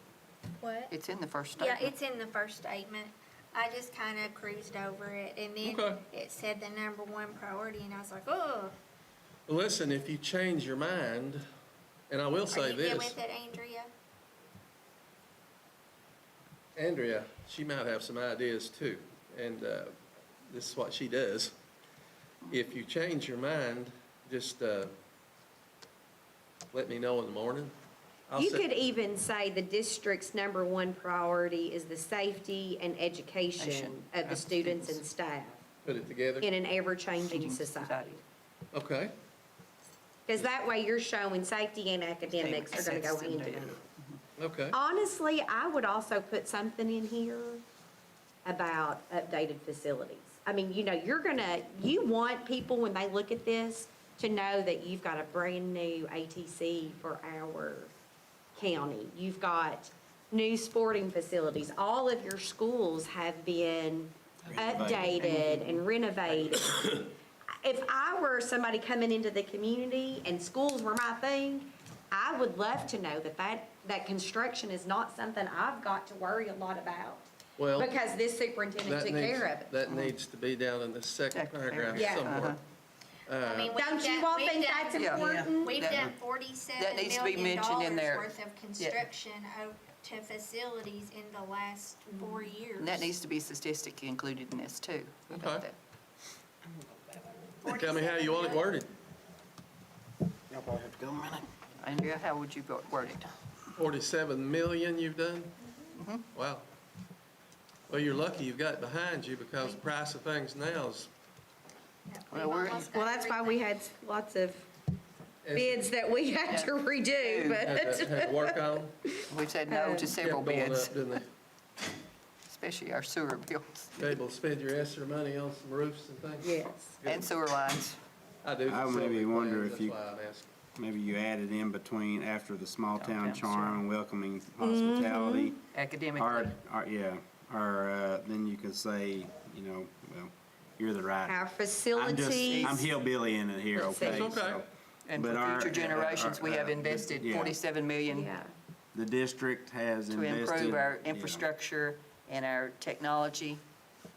What? It's in the first Yeah, statement. it's in the first statement. I just kind of cruised over it, and then Okay. it said the number one priority, and I was like, oh. listen, if you change your mind, and I will Are say you good this, with it, Andrea? Andrea, she might have some ideas too, and, uh, this is what she does. If you change your mind, just, uh, let me know in the morning. I'll You sit- could even say the district's number one priority is the safety and education Education of the of students and students. staff Put it together? in an ever-changing Changing society. Okay, Because that way you're showing safety and academics are gonna go hand in hand. okay. Honestly, I would also put something in here about updated facilities. I mean, you know, you're gonna, you want people, when they look at this, to know that you've got a brand-new ATC for our county. You've got new sporting facilities. All of your schools have been updated and renovated. If I were somebody coming into the community and schools were my thing, I would love to know that that, that construction is not something I've got to worry a lot about. Well, Because this superintendent That took needs, care of it. that needs to be down in the second Second paragraph paragraph. Yeah. somewhere. Uh, I mean, we've Don't done- you all we've think done- Mm-hmm. that's Yeah. important? We've That- done Mm-hmm. forty-seven that needs to be million mentioned dollars in there. worth of construction o- to facilities in the last four years. And Mm-hmm. that needs to be statistic included in this too. about Okay. that. Uh-huh. Tell me how you want it worded. Y'all probably have to go a minute. Andrea, how would you go- word it? Forty-seven million you've done? Mm-hmm. Wow. Well, you're lucky you've got it behind you because the price of things now is. Well, we're- Well, that's why we had lots of bids that we had to redo, Had to- but, had to work on. We've said no Um, to several Kept going bids, up, Didn't especially our sewer bills they? Able to spend your extra money on some roofs and things? yes. Good. and sewer lines. I do. I facility maybe wonder plans, if you- That's why I'm asking. Maybe you added in between after the small town Downtown charm. charm and welcoming hospitality. Mm-hmm. Or, Academically, or, yeah, or, uh, then you could say, you know, well, you're the Our right. I'm just, facilities. I'm hillbilly in it here, Let's see. okay? It's okay. so and but for our- future generations, we have our- uh, invested yeah. 47 million Yeah. The district has to invested. improve our yeah. infrastructure and our technology.